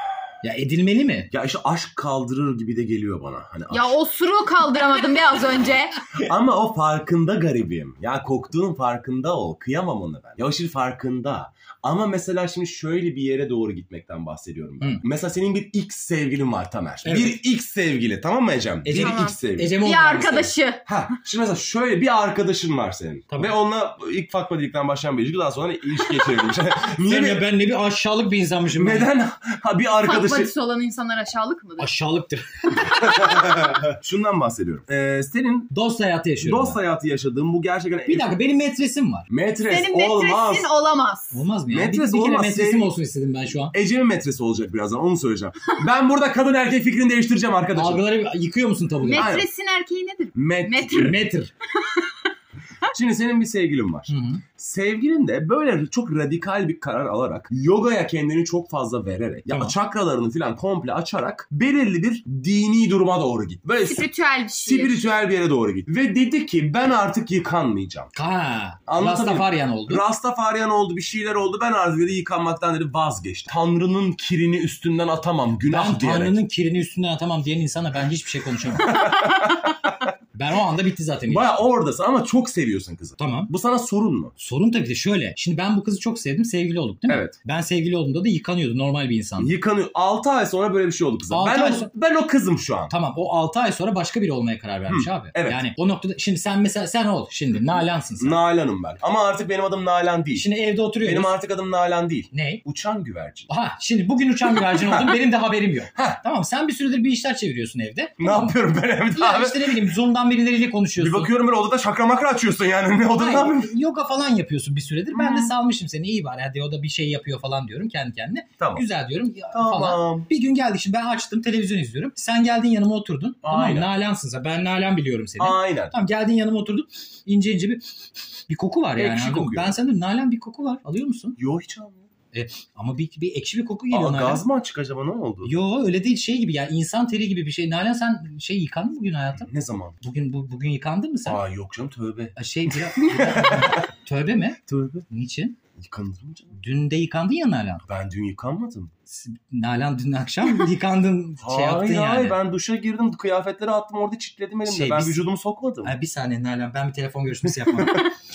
Ya edilmeli mi? Ya işte aşk kaldırır gibi de geliyor bana. Hani Ya osuruğu kaldıramadım biraz önce. Ama o farkında garibim. Ya koktuğun farkında ol. Kıyamam ona ben. Ya o şimdi farkında. Ama mesela şimdi şöyle bir yere doğru gitmekten bahsediyorum ben. Hı. Mesela senin bir X sevgilin var Tamer. Evet. Bir X sevgili tamam mı Ecem? Ecem. Bir Tamam. X sevgili. Ecem Bir olmayan arkadaşı. Ha, şimdi mesela şöyle bir arkadaşın var senin. Tamam. Ve onunla ilk fakma dilikten başlayan bir ilişki daha sonra ilişkiye çevrilmiş. bir Niye? insan. Sen bir- ya ben ne bir aşağılık bir insanmışım. ben. Neden? Ha, bir arkadaşı... Fakmatisi olan insanlar aşağılık mıdır? Aşağılıktır. Şundan bahsediyorum. Ee, senin Dost hayatı yaşıyorum. dost ben. hayatı yaşadığın bu gerçekten... Bir dakika benim metresim var. Metres Senin olmaz. metresin olamaz. Olmaz mı ya? Bir- Metres bir, kere olmaz, metresim sevgili- olsun istedim ben şu an. Ecem'in metresi olacak birazdan onu söyleyeceğim. Ben burada kadın erkek fikrini değiştireceğim arkadaşım. Algıları yıkıyor musun tabuları? Met- Metresin erkeği nedir? Met- Metre. Metre. Şimdi senin bir sevgilin var. Hı hı. Sevgilin de böyle çok radikal bir karar alarak yogaya kendini çok fazla vererek ya Tamam. çakralarını falan komple açarak belirli bir dini duruma doğru git. Böyle sp- Spiritüel bir şey. spiritüel bir yere doğru git. Ve dedi ki ben artık yıkanmayacağım. Ha. Anlatabiliyor muyum? Rastafaryan oldu. Rastafaryan oldu bir şeyler oldu ben artık dedi yıkanmaktan dedi vazgeçtim. Tanrı'nın kirini üstünden atamam günah Ben diyerek. Tanrı'nın kirini üstünden atamam diyen insana ben hiçbir şey konuşamam. ben o anda bitti zaten. Baya oradasın ama çok seviyorsun kızı. Tamam. Bu sana sorun mu? Sorun tabii ki de şöyle. Şimdi ben bu kızı çok sevdim. Sevgili olduk değil mi? Evet. Ben sevgili olduğumda da yıkanıyordu. Normal bir insan. Yıkanıyor. 6 ay sonra böyle bir şey oldu kızım. Altı Ben, ay o, sonra- ben o kızım şu an. Tamam o 6 ay sonra başka biri olmaya karar vermiş abi. evet. Yani o noktada şimdi sen mesela sen ol şimdi Nalan'sın sen. Nalan'ım ben. Ama artık benim adım Nalan değil. Şimdi evde oturuyoruz. benim artık adım Nalan değil. Ne? Uçan güvercin. Ha şimdi bugün uçan güvercin oldum benim de haberim yok. Ha. Tamam sen bir süredir bir işler çeviriyorsun evde. Ne yapıyorum ben evde Ya abi? işte ne bileyim Zoom'dan birileriyle Bir konuşuyorsun. bakıyorum böyle odada şakra makra açıyorsun yani. Ne odada ne Hayır, yapıyorsun? yoga falan yapıyorsun bir süredir. Ben de Hı. salmışım seni iyi bari hadi o da bir şey yapıyor falan diyorum kendi kendine. Tamam. Güzel diyorum ya, falan. Tamam. Bir gün geldik şimdi ben açtım televizyon izliyorum. Sen geldin yanıma oturdun. Tamam Aynen. mı? Nalansın sen. Ben Nalan biliyorum seni. Aynen. Tamam geldin yanıma oturdun. İnce ince bir bir koku var yani. Ekşi anladın mı? kokuyor. Ben sana dedim Nalan bir koku var. Alıyor musun? Yo hiç almıyor. Ama bir, bir ekşi bir koku geliyor Aa, Nalan. gaz mı açık acaba ne oldu? Yo öyle değil şey gibi yani insan teri gibi bir şey. Nalan sen şey yıkandın mı bugün hayatım? Ne zaman? Bugün bu, bugün yıkandın mı sen? Aa yok canım tövbe. Şey biraz... Tövbe mi? Tövbe. Niçin? Yıkanır mı canım? Dün de yıkandın ya Nalan. Ben dün yıkanmadım. S- Nalan dün akşam yıkandın şey hayır yaptın yani. hayır ben duşa girdim kıyafetleri attım orada çitledim elimle. Şey, ben biz- vücudumu sokmadım. Ha, bir saniye Nalan ben bir telefon görüşmesi yapmam.